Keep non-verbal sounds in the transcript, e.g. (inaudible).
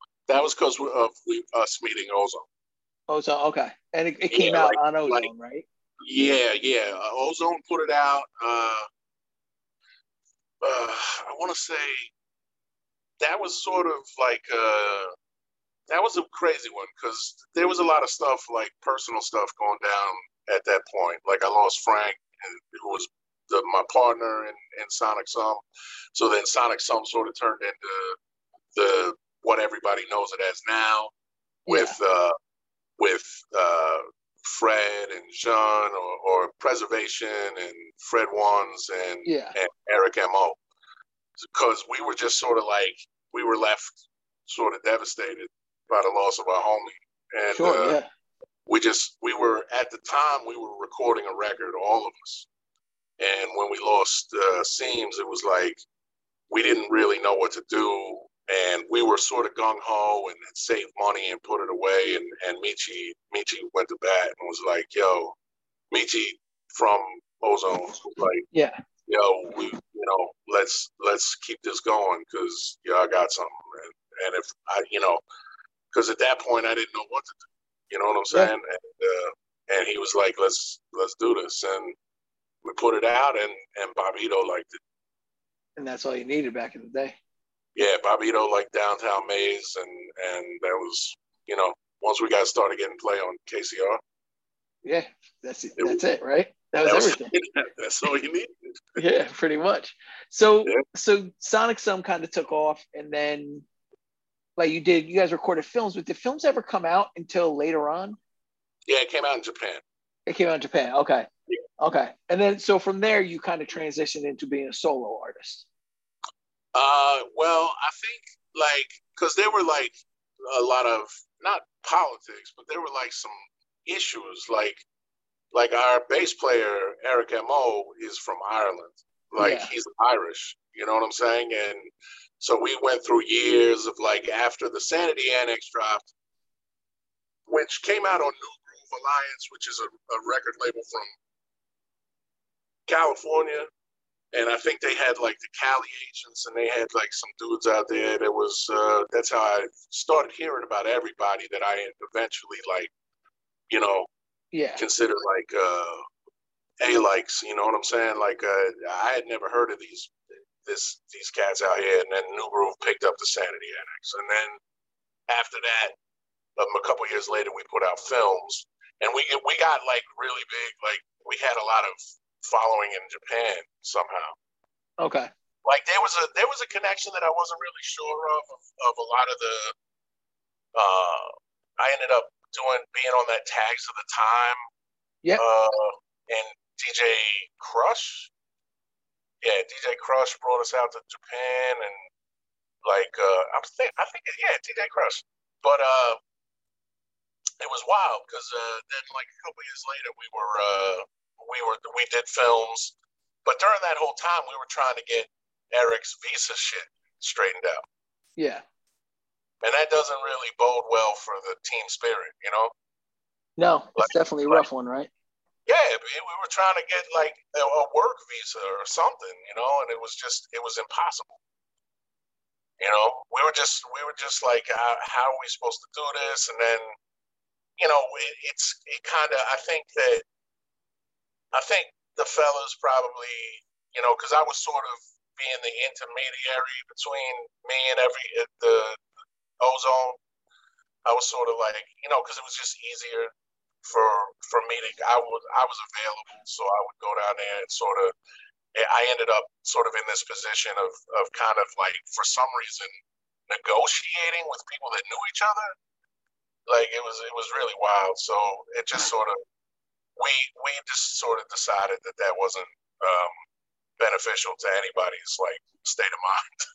That was because of we, us meeting Ozone. Ozone, okay, and it, it came yeah, out like, on Ozone, like, right? Yeah, yeah. Uh, Ozone put it out. Uh, uh, I want to say that was sort of like uh, that was a crazy one because there was a lot of stuff like personal stuff going down at that point. Like I lost Frank, who was the, my partner in, in Sonic Sum. So then Sonic Sum sort of turned into the what everybody knows it as now, with yeah. uh, with uh, Fred and Jean or, or Preservation and Fred Ones and, yeah. and Eric Mo. Because we were just sort of like we were left sort of devastated by the loss of our homie. And sure, uh, yeah. we just we were at the time we were recording a record, all of us. And when we lost uh, Seams, it was like we didn't really know what to do and we were sort of gung ho and, and saved money and put it away. And and Michi Michi went to bat and was like, "Yo, Michi from Ozone was like, yeah, yo, we you know let's let's keep this going because yeah, I got something." And, and if I you know because at that point I didn't know what to do. You know what I'm saying? Yeah. And uh, and he was like, "Let's let's do this," and we put it out, and and Bobbito liked it. And that's all you needed back in the day yeah, Bobbito like downtown maze, and and that was you know once we got started getting play on KCR. Yeah, that's it. That's it, right? That was, that was everything. (laughs) that's all you needed. (laughs) yeah, pretty much. So yeah. so Sonic Sum kind of took off, and then like you did, you guys recorded films, but did films ever come out until later on? Yeah, it came out in Japan. It came out in Japan. Okay. Yeah. Okay. And then so from there you kind of transitioned into being a solo artist. Uh, well, I think like because there were like a lot of not politics, but there were like some issues like like our bass player Eric Mo is from Ireland, like yeah. he's Irish. You know what I'm saying? And so we went through years of like after the Sanity Annex dropped, which came out on New Groove Alliance, which is a, a record label from California and I think they had like the Cali agents, and they had like some dudes out there. That was uh, that's how I started hearing about everybody that I eventually like, you know, yeah, consider like uh, a likes. You know what I'm saying? Like uh, I had never heard of these this these cats out here, and then New Groove picked up the Sanity Annex, and then after that, um, a couple years later, we put out films, and we we got like really big. Like we had a lot of following in Japan somehow. Okay. Like there was a there was a connection that I wasn't really sure of of, of a lot of the. Uh, I ended up doing being on that tags of the time. Yeah. Uh, and DJ Krush. Yeah, DJ Krush brought us out to Japan and like uh, I'm think I think yeah DJ Krush, but uh, it was wild because uh, then like a couple years later we were uh, we were we did films, but during that whole time we were trying to get Eric's visa shit straightened out. Yeah. And that doesn't really bode well for the team spirit, you know. No, it's like, definitely a rough like, one, right? Yeah, we were trying to get like a, work visa or something, you know, and it was just it was impossible. You know, we were just we were just like, how, how are we supposed to do this? And then, you know, it, it's it kind of I think that I think the fellas probably, you know, because I was sort of being the intermediary between me and every uh, the ozone. I was sort of like, you know, because it was just easier for for me to. I was I was available, so I would go down there and sort of. I ended up sort of in this position of of kind of like for some reason negotiating with people that knew each other. Like it was it was really wild. So it just sort of we we just sort of decided that that wasn't um, beneficial to anybody's like state of mind.